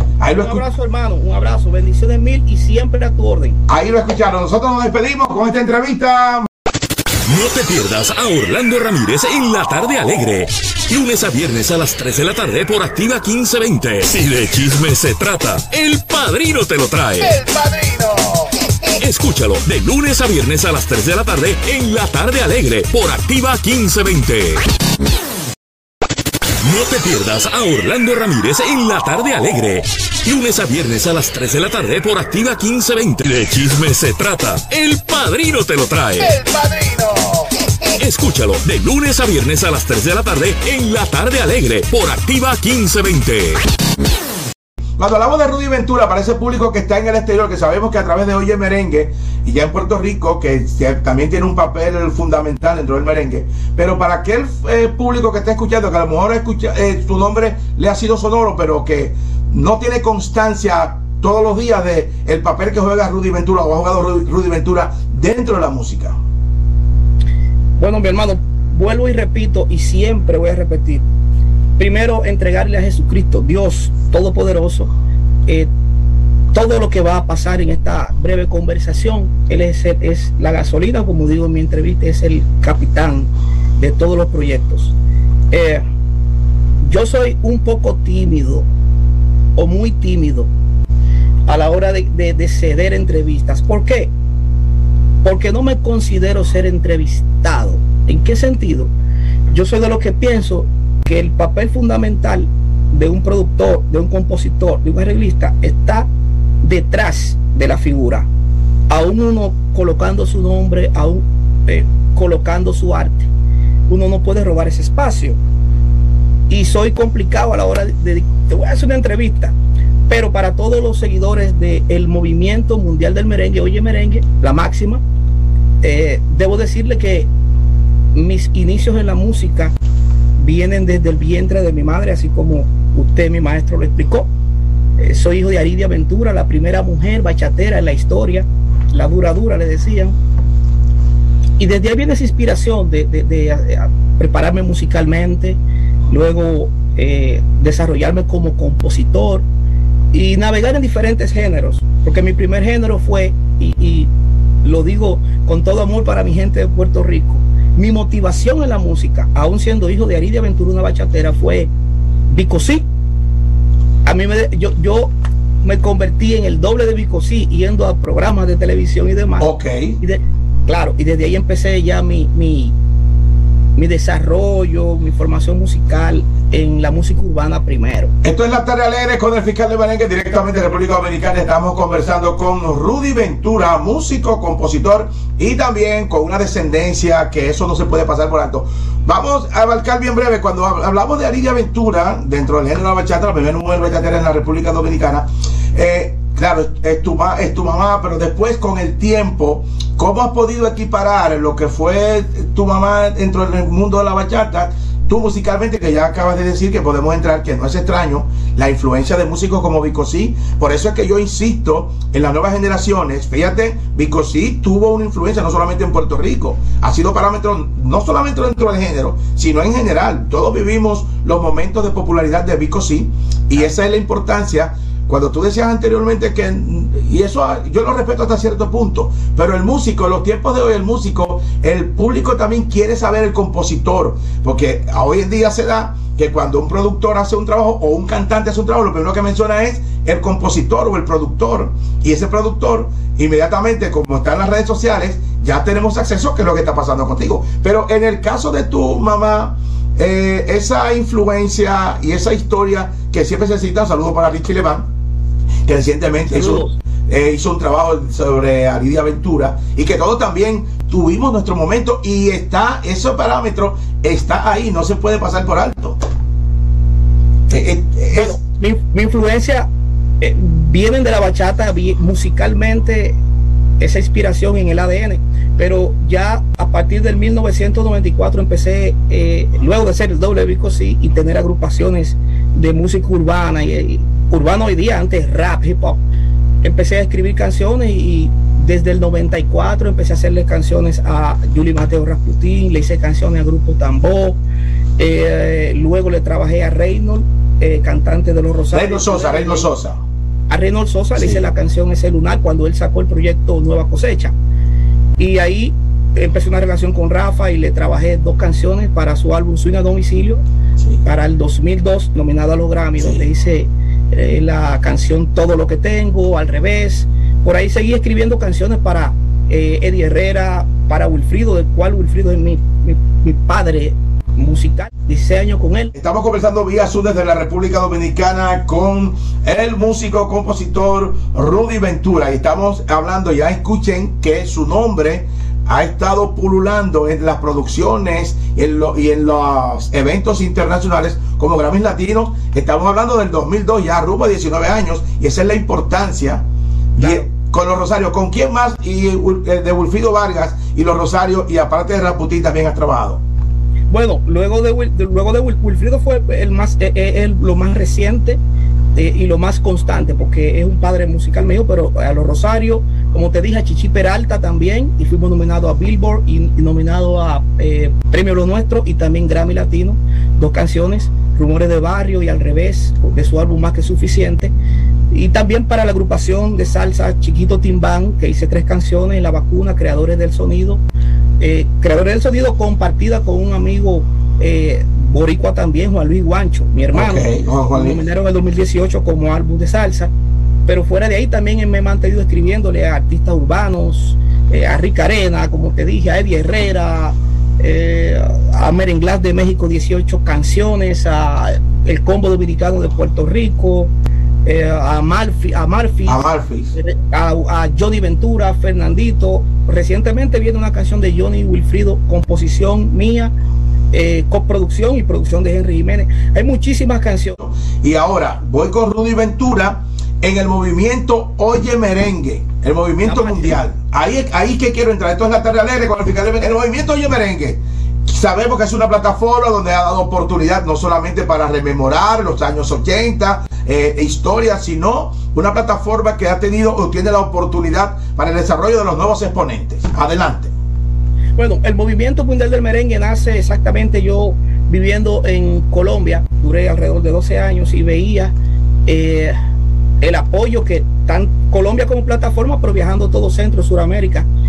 Ahí lo un abrazo, hermano, un abrazo, bendiciones mil y siempre a tu orden. Ahí lo escucharon. Nosotros nos despedimos con esta entrevista. No te pierdas a Orlando Ramírez en la tarde alegre. Lunes a viernes a las 3 de la tarde por Activa 1520. Si de chisme se trata, el padrino te lo trae. El padrino. Escúchalo de lunes a viernes a las 3 de la tarde en la tarde alegre por Activa 1520. No te pierdas a Orlando Ramírez en la tarde alegre. Lunes a viernes a las 3 de la tarde por Activa 1520. De chisme se trata. El padrino te lo trae. El padrino. Escúchalo de lunes a viernes a las 3 de la tarde en la tarde alegre por Activa 1520. Cuando hablamos de Rudy Ventura, para ese público que está en el exterior, que sabemos que a través de Oye Merengue y ya en Puerto Rico, que también tiene un papel fundamental dentro del merengue, pero para aquel eh, público que está escuchando, que a lo mejor eh, su nombre le ha sido sonoro, pero que no tiene constancia todos los días de el papel que juega Rudy Ventura o ha jugado Rudy, Rudy Ventura dentro de la música. Bueno, mi hermano, vuelvo y repito y siempre voy a repetir primero entregarle a Jesucristo, Dios Todopoderoso, eh, todo lo que va a pasar en esta breve conversación. Él es, la gasolina, como digo en mi entrevista, es el capitán de todos los proyectos. Eh, yo soy un poco tímido o muy tímido a la hora de, de, ceder entrevistas. ¿Por qué? Porque no me considero ser entrevistado. ¿En qué sentido? Yo soy de los que pienso que el papel fundamental de un productor, de un compositor, de un arreglista, está detrás de la figura. Aún uno colocando su nombre, aún eh, colocando su arte, uno no puede robar ese espacio. Y soy complicado a la hora de, te voy a hacer una entrevista, pero para todos los seguidores del movimiento mundial del merengue, oye merengue, la máxima, eh, debo decirle que mis inicios en la música vienen desde el vientre de mi madre, así como usted, mi maestro, lo explicó. Eh, soy hijo de Aridia Ventura, la primera mujer bachatera en la historia, la dura dura, le decían. Y desde ahí viene esa inspiración de, prepararme musicalmente, luego eh, desarrollarme como compositor y navegar en diferentes géneros, porque mi primer género fue, y, lo digo con todo amor para mi gente de Puerto Rico, mi motivación en la música, aún siendo hijo de Aridia Ventura, una bachatera, fue Bicosí. A mí me, yo, yo me convertí en el doble de Bicosí yendo a programas de televisión y demás. Ok. Y claro, y desde ahí empecé ya mi, mi, mi desarrollo, mi formación musical en la música urbana primero. Esto es la tarde alegre con el fiscal de Merengue directamente de República Dominicana. Estamos conversando con Rudy Ventura, músico, compositor y también con una descendencia que eso no se puede pasar por alto. Vamos a abarcar bien breve. Cuando hablamos de Aridia Ventura, dentro del género de la bachata, la primera mujer bachatera en la República Dominicana, eh, claro, es tu, es tu mamá, pero después con el tiempo, ¿cómo has podido equiparar lo que fue tu mamá dentro del mundo de la bachata? Tú musicalmente, que ya acabas de decir que podemos entrar, que no es extraño, la influencia de músicos como Vicosí. Por eso es que yo insisto en las nuevas generaciones. Fíjate, Vicosí tuvo una influencia no solamente en Puerto Rico, ha sido parámetro no solamente dentro del género, sino en general. Todos vivimos los momentos de popularidad de Vicosí y esa es la importancia cuando tú decías anteriormente que, y eso yo lo respeto hasta cierto punto, pero el músico, en los tiempos de hoy, el músico, el público también quiere saber el compositor, porque hoy en día se da que cuando un productor hace un trabajo o un cantante hace un trabajo, lo primero que menciona es el compositor o el productor. Y ese productor, inmediatamente, como está en las redes sociales, ya tenemos acceso a qué es lo que está pasando contigo. Pero en el caso de tu mamá, eh, esa influencia y esa historia que siempre se cita, saludo para Richie Leván, que recientemente eh, hizo, un trabajo sobre Aridia Aventura y que todos también tuvimos nuestro momento y está, ese parámetro está ahí, no se puede pasar por alto. Eh, eh, mi, influencia viene de la bachata musicalmente, esa inspiración en el ADN, pero ya a partir del 1994 empecé, luego de ser el doble Vico sí, y tener agrupaciones de música urbana y urbano hoy día, antes rap, hip hop. Empecé a escribir canciones y desde el 94 empecé a hacerle canciones a Julie Mateo Rasputin, le hice canciones a Grupo Tambó, eh, luego le trabajé a Reynold, eh, cantante de los Rosarios. Reynold Sosa, Reynold Sosa. A Reynold Sosa le hice la canción Ese Lunar cuando él sacó el proyecto Nueva Cosecha. Y ahí empecé una relación con Rafa y le trabajé dos canciones para su álbum Swing a Domicilio, para el 2002, nominado a los Grammy, donde hice eh, la canción Todo lo que tengo, al revés. Por ahí seguí escribiendo canciones para eh, Eddie Herrera, para Wilfrido, del cual Wilfrido es mi, mi, padre musical, 16 años con él. Estamos conversando vía Sur desde la República Dominicana con el músico, compositor Rudy Ventura. Y estamos hablando, ya escuchen que su nombre ha estado pululando en las producciones y en, y en los eventos internacionales como Grammys Latinos. Estamos hablando del 2002, ya rumbo a 19 años, y esa es la importancia. con los Rosarios, ¿con quién más? Y eh, de Wilfido Vargas y los Rosarios, y aparte de Raputín también has trabajado. Bueno, luego de, luego de Wilfrido fue el más, eh, eh, el, lo más reciente eh, y lo más constante, porque es un padre musical mío, pero a los Rosario, como te dije, a Chichi Peralta también, y fuimos nominados a Billboard y, nominados a eh, Premio Lo Nuestro y también Grammy Latino, dos canciones, Rumores de Barrio y Al Revés, de su álbum Más que Suficiente, y también para la agrupación de salsa Chiquito Timbán, que hice tres canciones, La Vacuna, Creadores del Sonido, eh, Creadores del Sonido compartida con un amigo boricua también, Juan Luis Guancho, mi hermano. Okay, Juan en el 2018 como álbum de salsa. Pero fuera de ahí también me he mantenido escribiéndole a artistas urbanos, eh, a Rick Arena, como te dije, a Eddie Herrera, eh, a Merenglás de México 18 canciones, a El Combo Dominicano de Puerto Rico, eh, a Marfi, a Marfi, a, Johnny Ventura, Fernandito. Recientemente viene una canción de Johnny Wilfrido, composición mía, eh, coproducción y producción de Henry Jiménez. Hay muchísimas canciones. Y ahora voy con Rudy Ventura en el movimiento Oye Merengue, el movimiento mundial. Ahí, ahí que quiero entrar. Esto es la tarde alegre con el fiscal El movimiento Oye Merengue. Sabemos que es una plataforma donde ha dado oportunidad no solamente para rememorar los años 80, eh, historias, sino una plataforma que ha tenido o tiene la oportunidad para el desarrollo de los nuevos exponentes. Adelante. Bueno, el movimiento mundial del merengue nace exactamente yo viviendo en Colombia, duré alrededor de 12 años y veía eh, el apoyo que tan Colombia como plataforma, pero viajando todo Centro, Suramérica,